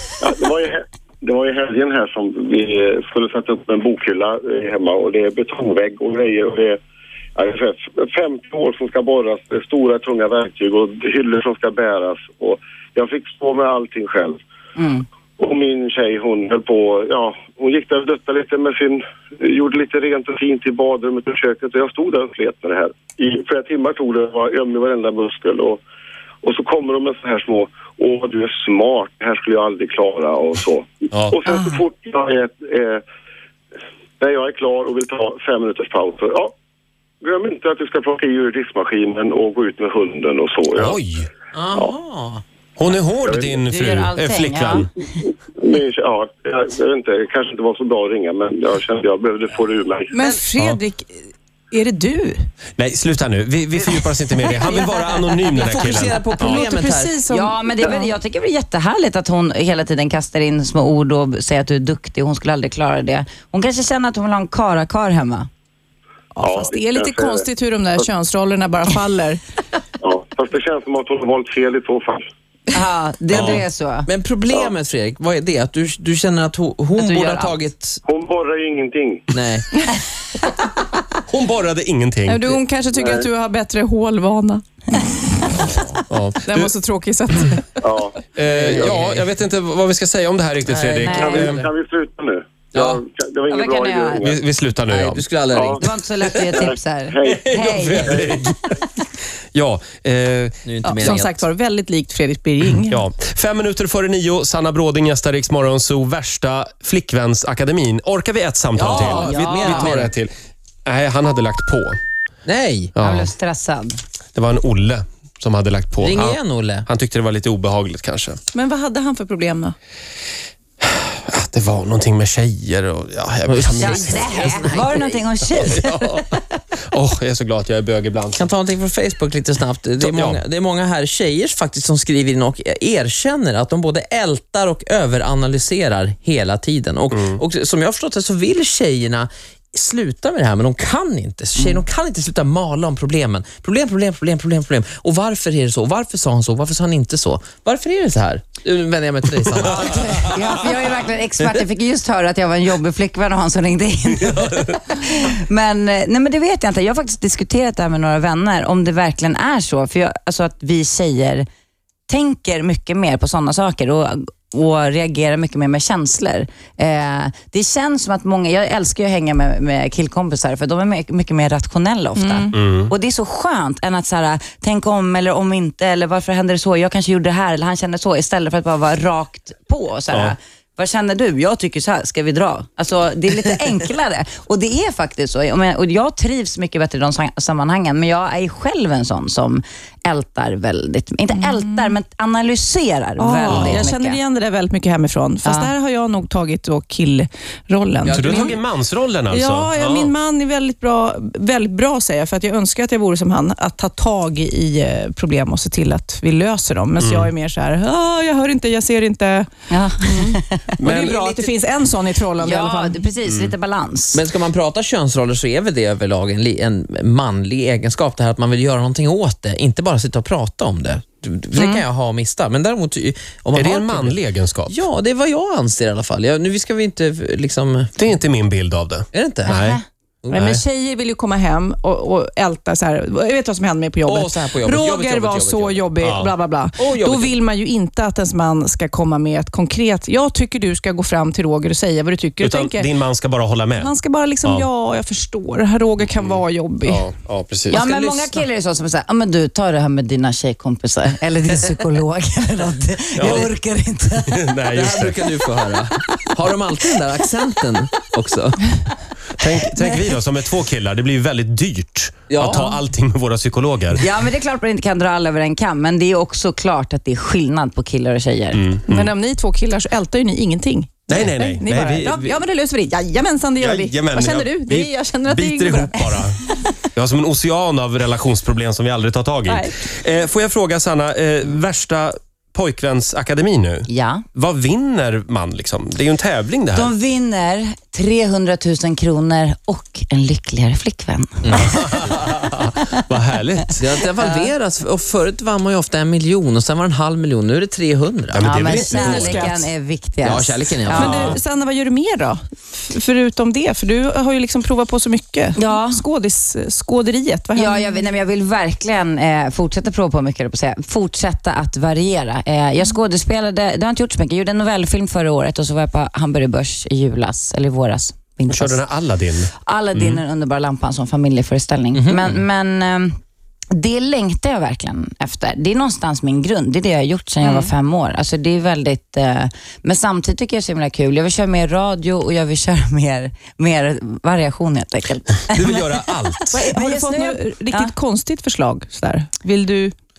det, var ju, he- det var ju helgen här som vi eh, skulle sätta upp en bokhylla eh, hemma och det är betongvägg och grejer och det är ja, det är ungefär 50 hål som ska borras, det är stora tunga verktyg och hyllor som ska bäras och jag fick stå med allting själv. Och min tjej hon höll på, ja, hon gick där och duttade lite med sin, gjorde lite rent och fint i badrummet och köket och jag stod där och slet med det här. I flera timmar tog det, var öm i varenda muskel och, och så kommer de med så här små, åh du är smart, det här skulle jag aldrig klara och så. Ja. Och sen så fort jag är, eh, när jag är klar och vill ta fem minuters paus, så, ja, glöm inte att du ska plocka i ur diskmaskinen och gå ut med hunden och så. Ja. Oj! Aha. Hon är hård din Du fru, gör allting, eh, flickvän. Men, ja, jag, jag vet inte, det kanske inte var så bra att ringa men jag kände jag behövde få det ur mig. Men Fredrik, är det du? Nej, sluta nu. Vi, vi fördjupar oss inte mer i det. Han vill vara anonym den här Fokusera killen. på Det låter problemet här. precis som... Ja, men det är väl, jag tycker det är jättehärligt att hon hela tiden kastar in små ord och säger att du är duktig. Hon skulle aldrig klara det. Hon kanske känner att hon vill ha en karakar hemma. Ja, fast det är lite kanske- konstigt hur de där könsrollerna bara faller. Ja, fast det känns som att hon har valt fel i så fall. Ja, det, det är så. Men problemet Fredrik, vad är det? Att du, du känner att hon, hon Att du borde gör ha allt. tagit... Hon borrar ju ingenting. Nej. Hon borrade ingenting. Nej, du, hon kanske tycker att du har bättre hålvana. Ja. Den var så tråkig så att... Ja. Eh, ja, jag vet inte vad vi ska säga om det här riktigt, Fredrik. nej. Kan, vi, Eh, kan vi sluta nu? Ja. Jag- det var ingen Ja, vad bra kan jag göra? idé. Vi, vi slutar nu. Nej, ja. du skulle aldrig ha Ja. ringt. Det var inte så lätt att ge tips här. Hej. Hej. Fredrik. ja, eh, Nu är det inte Ja, meningen. som sagt var, väldigt likt Fredrik Birging. ja. Fem minuter före nio, Sanna Bråding gästar Rix Morgonzoo, värsta flickvänsakademin. Orkar vi ett samtal Ja, till? vi- Ja. Vi tar ett till. Nej, han hade lagt på. Nej! Jag Ja. blev stressad. Det var en Olle som hade lagt på. Ring Han- igen Olle. Han tyckte det var lite obehagligt kanske. Men vad hade han för problem då? Att det var någonting med tjejer och... Ja, jag, jag, Ja, minns- nej. Var det någonting om tjej? Åh, jag är så glad att jag är bög ibland. kan ta någonting från Facebook lite snabbt. Det är, Ja. många, det är många här tjejer faktiskt som skriver in och erkänner att de både ältar och överanalyserar hela tiden. Och, och Som jag har förstått det så vill tjejerna sluta med det här, men de kan inte. Tjejerna de kan inte sluta mala om problemen. Problem, problem, problem, problem, problem. Och varför är det så? Varför sa han så? Varför sa han inte så? Varför är det så här? Nu vänder jag mig till dig, Sanna. Ja, för jag är verkligen expert. Jag fick just höra att jag var en jobbig flickvän och han som ringde in. Men, eh, nej, men det vet jag inte. Jag har faktiskt diskuterat det här med några vänner, om det verkligen är så. För jag, alltså att vi tjejer tänker mycket mer på sådana saker och, och reagerar mycket mer med känslor. Eh, det känns som att många, jag älskar ju att hänga med, med killkompisar för de är mycket, mycket mer rationella ofta. Och det är så skönt än att så här, tänk om eller om inte eller varför hände det så? Jag kanske gjorde det här eller han kände så istället för att bara vara rakt på. Och så här, Ja. vad känner du? Jag tycker så här, ska vi dra? Alltså, det är lite enklare. Och det är faktiskt så. Jag, menar, och jag trivs mycket bättre i de sam- sammanhangen, men jag är ju själv en sån som ältar väldigt, inte ältar, men analyserar väldigt Mm. Ah. jag känner mycket. igen det där väldigt mycket hemifrån. Fast Ja. där har jag nog tagit då killrollen. Så du har tagit mansrollen alltså? Ja, ja, min man är väldigt bra, väldigt bra säger jag, för att jag önskar att jag vore som han, att ta tag i eh, problem och se till att vi löser dem. Men jag är mer så här, "Ah, jag hör inte, jag ser inte. Ja, Men, det är bra att det finns en sån i Trollhättan Mm. i alla ja fall. Mm. det, precis. Lite balans. Men ska man prata könsroller så är väl det överlag en, li- en manlig egenskap, det här att man vill göra någonting åt det, inte bara sitta och prata om det. Du- För det kan jag ha och mista. Men däremot, i- om man Är det har en problem- manlig egenskap? Ja, det är vad jag anser i alla fall. Jag, nu vi ska vi inte liksom... Det är inte min bild av det. Är det inte? Nej. Nej. Men tjejer vill ju komma hem och, och älta så här. Jag vet vad som hände mig på jobbet. Åh, så här på jobbet. Roger Jobbigt, jobbigt, var jobbigt, så jobbigt. jobbig, Ja. bla bla bla. Åh, jobbigt, Då vill man ju inte att ens man ska komma med ett konkret, jag tycker du ska gå fram till Roger och säga vad du tycker. Utan jag tänker, din man ska bara hålla med? Han ska bara liksom, Ja. ja. jag förstår, Herr Roger kan vara jobbig. Ja, ja precis. Ja, Ja, men många lyssna. killar är så som säger, ja men du, ta det här med dina tjejkompisar eller din psykolog eller något. Jag Ja. orkar inte. Nej, Det just här det. brukar du få höra. Har de alltid den där accenten också? Tänk, tänk vi då som är två killar. Det blir ju väldigt dyrt Ja. att ta allting med våra psykologer. Ja, men det är klart man inte kan dra alla över en kam, men det är också klart att det är skillnad på killar och tjejer. Men om ni är två killar så ältar ju ni ingenting. Nej, nej, nej. Ni bara, nej ja, ja men det löser vi. Jajamensan, det gör vi. Jajamän, Vad känner ja. du? Det, jag känner att biter det går ihop bara. Vi har som en ocean av relationsproblem som vi aldrig tar tag i. Nej. Eh, får jag fråga Sanna, eh, värsta pojkvänsakademi nu. Ja. Vad vinner man liksom? Det är ju en tävling det här. De vinner 300 000 kronor och en lyckligare flickvän. Vad härligt. Det har devalverats. Och förut vann man ju ofta en miljon och sen var det en halv miljon. Nu är det 300. Ja, men det Ja, är väl men inte kärleken är viktigast. Ja, kärleken är bra. Men du, Sanna, vad gör du mer då? f- förutom det? För du har ju liksom provat på så mycket. Ja. Skådis, skåderiet, vad Ja, händer? jag, vill- nej, men jag vill verkligen eh, fortsätta prova på mycket, höll jag på att säga. Fortsätta att variera. Eh, jag skådespelade, det har jag inte gjort så mycket. Jag gjorde en novellfilm förra året och så var jag på Hamburger Börs i julas, eller i våras. Och kör den här Aladdin. Aladdin Mm. och den underbara lampan som familjeföreställning. Mhm. Men, men ehm, det längtar jag verkligen efter. Det är någonstans min grund. Det är det jag har gjort sedan Mm. jag var fem år. Alltså det är väldigt, eh, men samtidigt tycker jag det är så himla kul. Jag vill köra mer radio och jag vill köra mer, mer variation helt enkelt. Du vill göra allt. Har Men du just fått nu- något riktigt Ja. konstigt förslag? Sådär? Vill du...